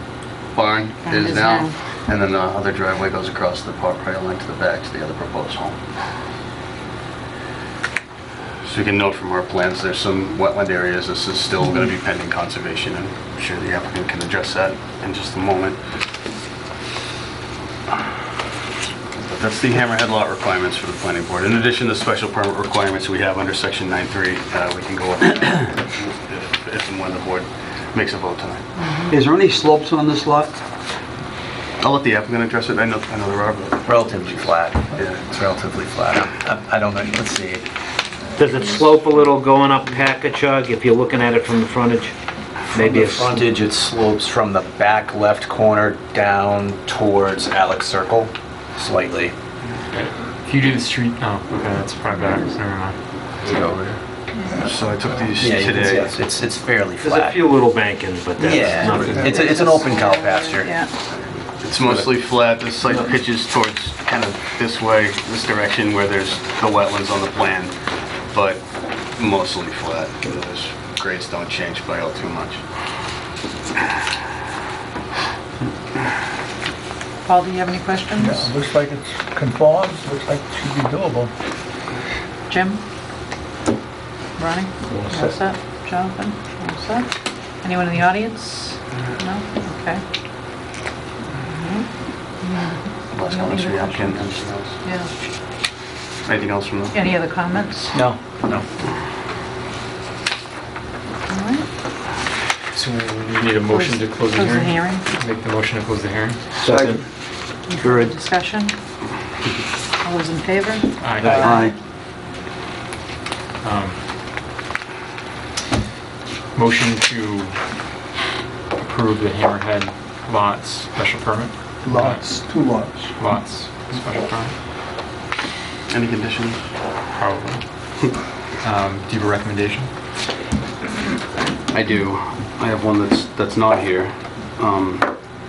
barn Barn is is now. now. And then the other driveway goes across the property line to the back to the other proposed home. So you can note from our plans, there's some wetland areas. This is still going to be pending conservation, and I'm sure the applicant can address that in just a moment. But that's the hammerhead lot requirements for the planning board. In addition to special permit requirements we have under section 9.3, uh, we can go over that if- if and when the board makes a vote tonight. Is there any slopes on this lot? I'll let the applicant address it. I know, I know there are, but Relatively flat. Yeah. It's relatively flat. I I don't know, let's see. Does it slope a little going up Packagug if you're looking at it from the frontage? Maybe The it's frontage, it slopes from the back left corner down towards Alex Circle slightly. If you do the street, oh, okay, that's probably better. Never mind. so I took these Yeah, you can see today. it's- it's, it's fairly There's a flat. few little bankings, but that's Yeah, nothing. it's, a- it's an open cow pasture. Yeah. It's mostly flat, the site pitches towards kind of this way, this direction where there's the wetlands on the plan, but mostly flat. Those grades don't change by all too much. Paul, do you have any questions? Yeah, looks like it conforms, looks like it should be doable. Jim? Ronnie? What's up? Jonathan? What's up? Anyone in the audience? No? Okay. Last comments from the applicant, anything else? Yeah. Anything else from the, Any other comments? All No, no. right. So we need a motion to close the Close the hearing. hearing. Make the motion to close the hearing. Second. Third. Discussion? All those in favor? Aye. Aye. Um, Motion to approve the Hammerhead lots special permit? Lots, two lots. Lots special permit, any conditions? probably. Um, Do you have a recommendation? I do. I have one that's, that's not here. Um,